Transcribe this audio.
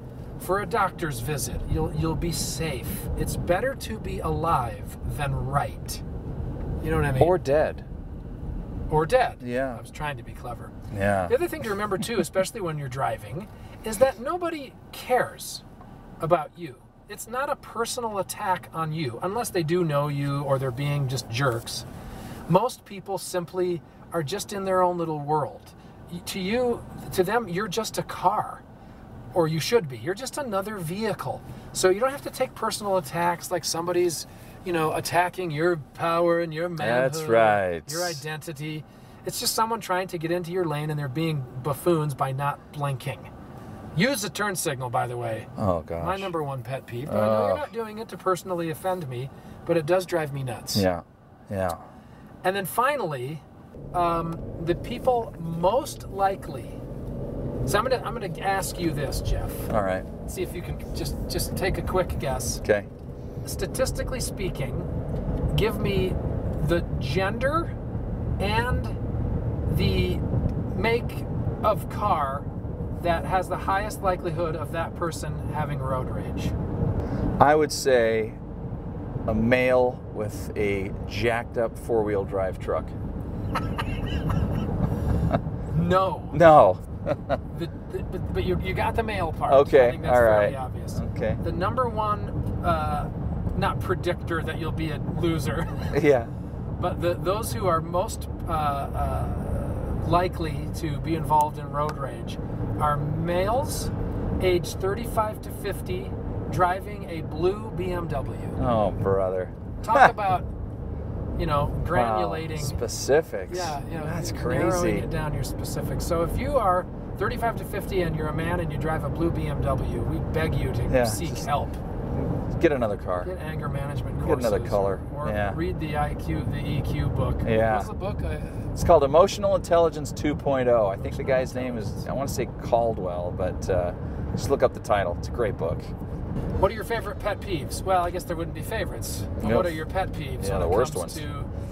for a doctor's visit. You'll you'll be safe. It's better to be alive than right. You know what I mean? Or dead. or dead. Yeah. I was trying to be clever. Yeah. The other thing to remember too, especially when you're driving, is that nobody cares about you. It's not a personal attack on you, unless they do know you or they're being just jerks. Most people simply are just in their own little world. To you, to them, you're just a car, or you should be. You're just another vehicle. So you don't have to take personal attacks like somebody's, you know, attacking your power and your manhood, That's right. your identity. It's just someone trying to get into your lane and they're being buffoons by not blinking. Use the turn signal, by the way. Oh gosh. My number one pet peeve. But I know you're Oh. not doing it to personally offend me, but it does drive me nuts. Yeah. Yeah. And then finally, um, the people most likely. So I'm gonna I'm gonna ask you this, Jeff. All right. See if you can just just take a quick guess. Okay. Statistically speaking, give me the gender and the make of car that has the highest likelihood of that person having road rage. I would say a male with a jacked up four wheel drive truck. No. No. The, the, but, but you, you got the male part. Okay, I think that's all right. obvious. Okay. The number one, uh, not predictor that you'll be a loser, Yeah. but the, those who are most uh, uh, likely to be involved in road rage are males aged 35 to 50 driving a blue BMW. Oh, brother. Talk about, you know, Wow. granulating. Specifics. Yeah, yeah. That's Narrowing crazy. it down your specifics. So if you are 35 to 50 and you're a man and you drive a blue BMW, we beg you to Yeah, seek help. Get another car. Get anger management Get another color, Or yeah. read the IQ, the EQ book. Yeah. What's the book? Uh, It's called Emotional Intelligence 2.0. I think the guy's name is, I want to say Caldwell, but uh, just look up the title. It's a great book. What are your favorite pet peeves? Well, I guess there wouldn't be favorites. Nope. What are your pet peeves Yeah, when the it worst comes ones. to